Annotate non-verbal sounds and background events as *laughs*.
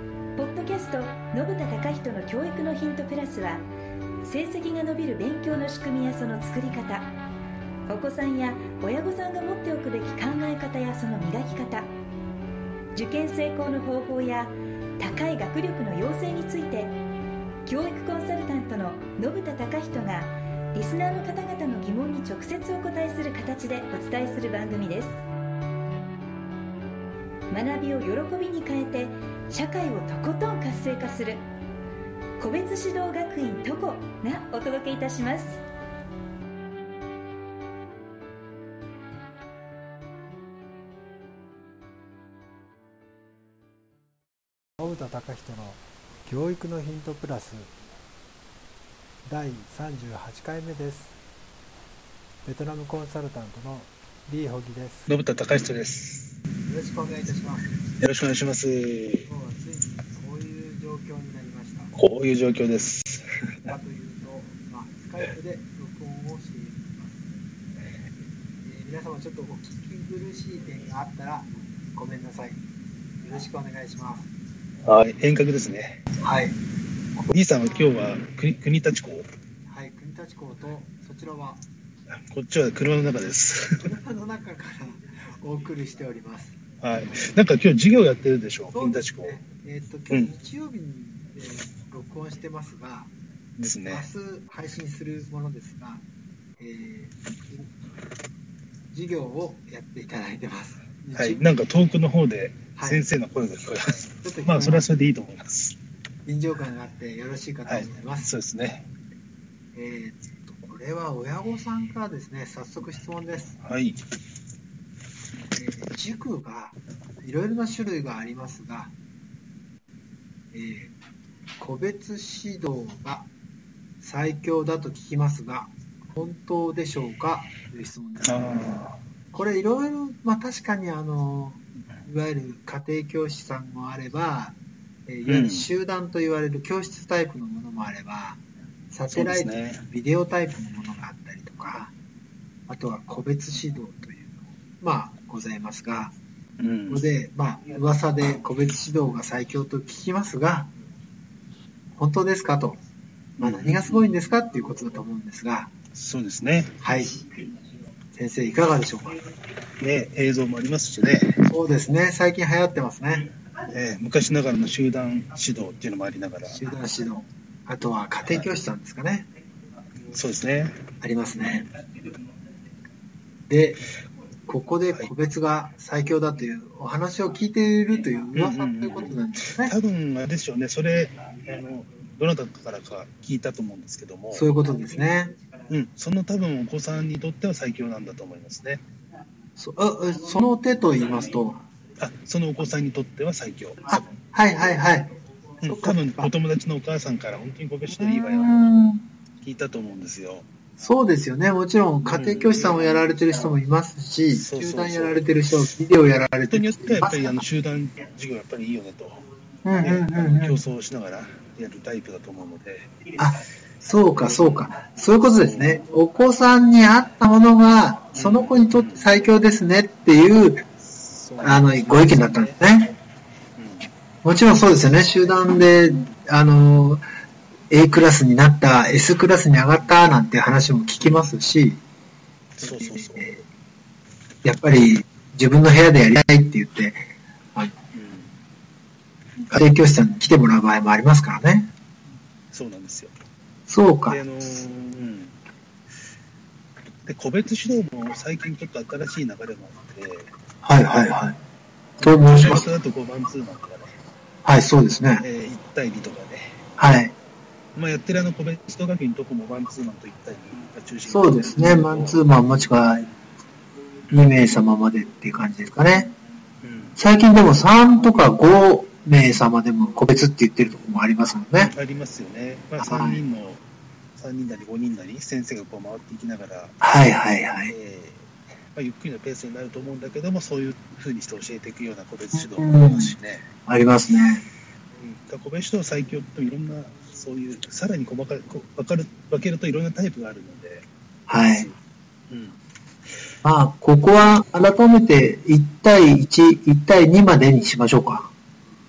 ポッドキャスト「信田隆人の教育のヒントプラスは」成績が伸びる勉強の仕組みやその作り方お子さんや親御さんが持っておくべき考え方やその磨き方受験成功の方法や高い学力の養成について教育コンサルタントの信田隆人がリスナーの方々の疑問に直接お答えする形でお伝えする番組です学びを喜びに変えて社会をとことん活性化する個別指導学院トコがお届けいたします信田隆人の教育のヒントプラス第38回目ですベトナムコンサルタントのリー・ホギですよ信田隆人です。ろしくお願いいたしますよろしくお願いします。今日はついにこういう状況になりましこういう状況です。たかというと、まあ、スカイプで録音をしています、えー皆様ちょっとお聞き苦しい点があったらごめんなさいよろしくお願いしまはい、遠隔ですね。すはい兄さんは今日は国国立港。はい国立港とそちらはこっちは車の中です。 *laughs* 車の中からお送りしておりますはい。なんか今日授業やってるでしょそう国で立す港。ね。えーっと今日日曜日に、えー録音してますが、です明ね。日配信するものですが、えー授業をやっていただいてます。はい。日なんか遠くの方ではい先生の声が聞こえます。ちょっとまあ、それはそれでいいと思います。臨場感があってよろしいかとは思いいま。す。そうですね。えーっとこれは親御さんからですね、早速質問です。はい。えー塾がいろいろな種類がありますが、えー個別指導が最強だと聞きますが本当でしょうかという質問ですあこれいろいろ、まあ、確かにあのいわゆる家庭教師さんもあれば、えーいわゆる集団と言われる教室タイプのものもあればサあ、そテうでライすトね。ビデオタイプのものがあったりとか、あとは個別指導というのも、まあ、ございますが、うこんこ。で、まあ、噂で個別指導が最強と聞きますが、本当ですかと、まあ、何がすごいんですかっていうことだと思うんですが、そうですね。はい。先生、いかがでしょうかね、映像もありますしね。そうですね、最近流行ってますね。えー昔ながらの集団指導っていうのもありながら。集団指導。あとは家庭教師さんですかね。そうですね。ありますね。で、ここで個別が最強だというお話を聞いているという噂ということなんですね。 *laughs* 多分あれですよね、それ、あのどなたかからか聞いたと思うんですけども、そういうことですね。うん、その多分お子さんにとっては最強なんだと思いますね。そああその手と言いますと、あそのお子さんにとっては最強。あはいはいはい。うんそっか多分お友達のお母さんから本当にこけしうていいわよーん聞いたと思うんですよ。そうですよね。もちろん家庭教師さんをやられてる人もいますし、そうそう集そう団やられてる人、ビデオやられ人てにるよっ人てはやっぱりあの集団授業やっぱりいいよねと、うんうんねうんう競ん。争しながらやるタイプだと思うので、あ、そうかそうか。そういうことですね。お子さんに合ったものが、その子にとって最強ですねっていう、そうあの、ご意見だったんですね。もちろんそうですよね。集団で、あの、A クラスになった、S クラスに上がったなんて話も聞きますし、そうそうそう。えーやっぱり自分の部屋でやりたいって言って、うん家庭教師さんに来てもらう場合もありますからね。そうなんですよ。そうかで、。あのーうんで個別指導も最近ちょっと新しい流れもあって、はいはいはい。と申し最ます初。だと5番ツーマンとかね、はい、そうですね。えー1対2とかね、はい。まあ、やってるあの個別指導学院のとこもマンツーマンと1対2が中心そうですね。マンツーマンもしくは2名様までっていう感じですかね。うん最近でも3とか5名様でも個別って言ってるところもありますもんね。ありますよね。まはあ、い3人の、三人なり5人なり、先生がこう回っていきながら、はいはいはい。えーまあ、ゆっくりのペースになると思うんだけども、そういうふうにして教えていくような個別指導もありますしね。ありますね。うん、個別指導最強っていろんなそういうさらに細かいこ分かる分けるといろんなタイプがあるので、はい。うん、まあ、ここは改めて1対1、1対2までにしましょうか。